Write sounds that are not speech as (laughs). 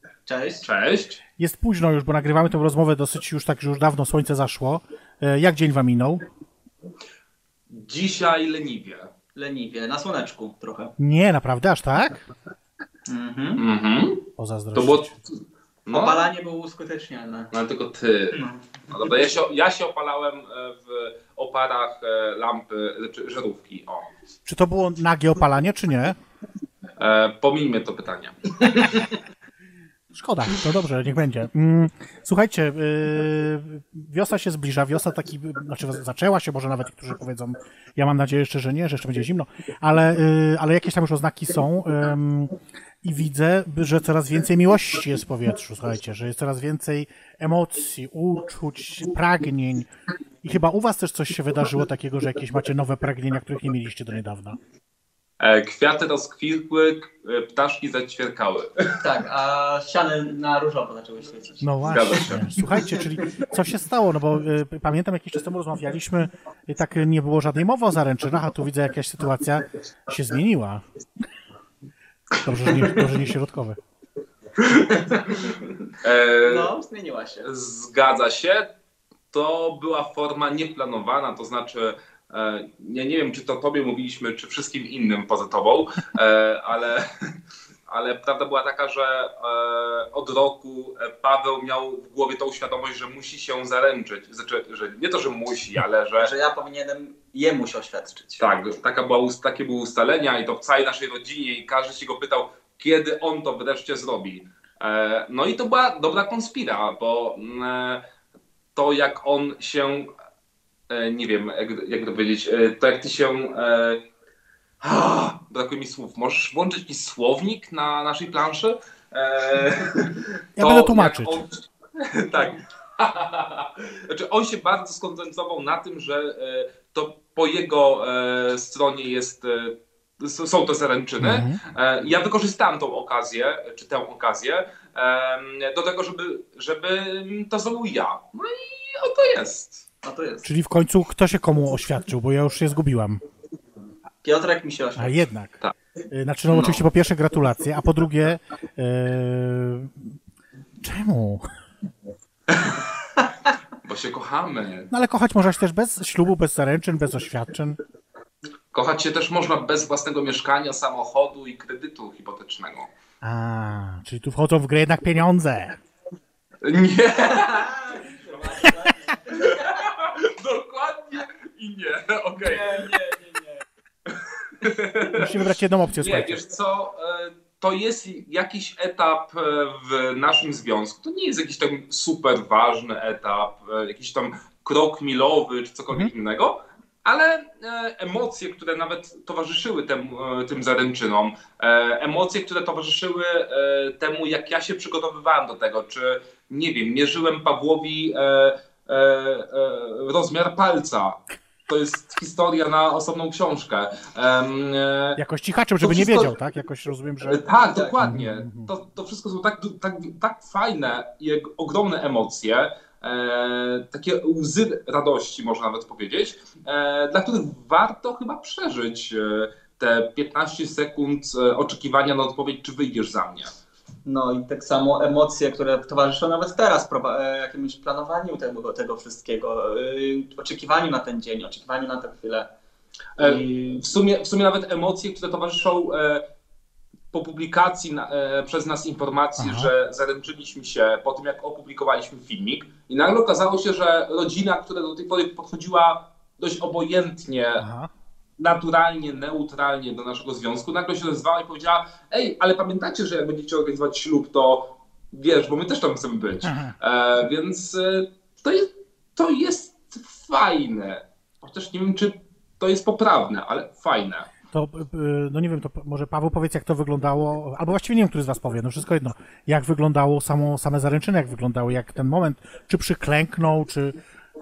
Cześć. Cześć. Jest późno już, bo nagrywamy tę rozmowę dosyć już tak, że już dawno słońce zaszło. E, Jak dzień wam minął? Dzisiaj leniwie. Leniwie, na słoneczku trochę. Nie, naprawdę, aż tak? Mhm. Mhm. Pozazdrościć. To było... No, Opalanie było uskutecznione. no tylko ty. No dobra, ja się, ja się opalałem e, w oparach e, lampy, znaczy żarówki. O. Czy to było nagie opalanie, czy nie? E, Pomijmy to pytanie. (laughs) Szkoda, to dobrze, niech będzie. Mm, Słuchajcie, yy, wiosna się zbliża, wiosna taki, znaczy zaczęła się, może nawet niektórzy powiedzą, ja mam nadzieję jeszcze, że nie, że jeszcze będzie zimno, ale, ale jakieś tam już oznaki są i widzę, że coraz więcej miłości jest w powietrzu, słuchajcie, że jest coraz więcej emocji, uczuć, pragnień i chyba u was też coś się wydarzyło takiego, że jakieś macie nowe pragnienia, których nie mieliście do niedawna. E, Kwiaty rozkwitły, k- e, ptaszki zaćwierkały. Tak, a ściany na różowo zaczęły świecić. No właśnie. się. Słuchajcie, czyli co się stało? No bo y, pamiętam jakiś czas temu rozmawialiśmy i tak nie było żadnej mowy o zaręczynach, a tu widzę jakaś sytuacja się zmieniła. Dobrze, że nie, dobrze nie środkowe. (laughs) E, No, zmieniła się. Zgadza się. To była forma nieplanowana, to znaczy, e, ja nie wiem, czy to tobie mówiliśmy, czy wszystkim innym poza tobą, e, ale, (laughs) ale prawda była taka, że od roku Paweł miał w głowie tą świadomość, że musi się zaręczyć. Znaczy, że nie to, że musi, ale że Że ja powinienem jemu się oświadczyć. tak, taka była, takie były ustalenia i to w całej naszej rodzinie i każdy się go pytał, kiedy on to wreszcie zrobi. E, No i to była dobra konspira, bo mm, to jak on się, e, nie wiem, jak, jak to powiedzieć, e, to jak ty się, e, ah, brakuje mi słów, możesz włączyć jakiś słownik na naszej planszy? E, (laughs) Ja to będę jak tłumaczyć. On, (laughs) tak. (laughs) znaczy on się bardzo skoncentrował na tym, że e, to po jego e, stronie jest, e, są te zaręczyny. Mhm. E, ja wykorzystałem tą okazję, czy tę okazję, do tego, żeby, żeby to zrobił ja. No i oto jest. No to jest. Czyli w końcu kto się komu oświadczył, bo ja już się zgubiłam. Piotrek mi się A oświadczył. jednak. Tak. Y, Znaczy, no, No. oczywiście po pierwsze gratulacje, a po drugie y, czemu? (laughs) Bo się kochamy. No ale kochać można się też bez ślubu, bez zaręczyn, bez oświadczyn. Kochać się też można bez własnego mieszkania, samochodu i kredytu hipotecznego. A, czyli tu wchodzą w grę jednak pieniądze. Nie! (laughs) Dokładnie i nie. Okej. Nie, nie, nie, nie. Musicie wybrać jedną opcję, Nie, słuchajcie. wiesz co, e, to jest jakiś etap e, w naszym związku. To nie jest jakiś tam super ważny etap, e, jakiś tam krok milowy czy cokolwiek Mhm. innego, ale e, emocje, które nawet towarzyszyły tym, tym zaręczynom, emocje, które towarzyszyły temu, jak ja się przygotowywałem do tego, czy nie wiem, mierzyłem Pawłowi rozmiar palca. To jest historia na osobną książkę. E, Jakoś cichaczem, żeby To nie wszystko- wiedział, tak? Jakoś rozumiem, że... Tak, dokładnie. Mhm. To, to wszystko są tak, tak, tak fajne i ogromne emocje, e, takie łzy radości, można nawet powiedzieć, e, dla których warto chyba przeżyć e, te 15 sekund e, oczekiwania na odpowiedź, czy wyjdziesz za mnie. No i tak samo emocje, które towarzyszą nawet teraz e, jakimś planowaniu tego, tego wszystkiego, y, oczekiwaniu na ten dzień, oczekiwaniu na tę chwilę. E, I W sumie, w sumie nawet emocje, które towarzyszą e, po publikacji na, e, przez nas informacji, Aha. że zaręczyliśmy się po tym, jak opublikowaliśmy filmik i nagle okazało się, że rodzina, która do tej pory podchodziła dość obojętnie, Aha. Naturalnie, neutralnie do naszego związku, nagle się odezwała i powiedziała, ej, ale pamiętacie, że jak będziecie organizować ślub, to wiesz, bo my też tam chcemy być. Aha. E, więc e, to, jest, to jest fajne. Chociaż nie wiem, czy to jest poprawne, ale fajne. To, y, no nie wiem, to może Paweł powiedz, jak to wyglądało, albo właściwie nie wiem, który z was powie, no wszystko jedno. Jak wyglądało samo, same zaręczyny, jak wyglądały, jak ten moment, czy przyklęknął, czy...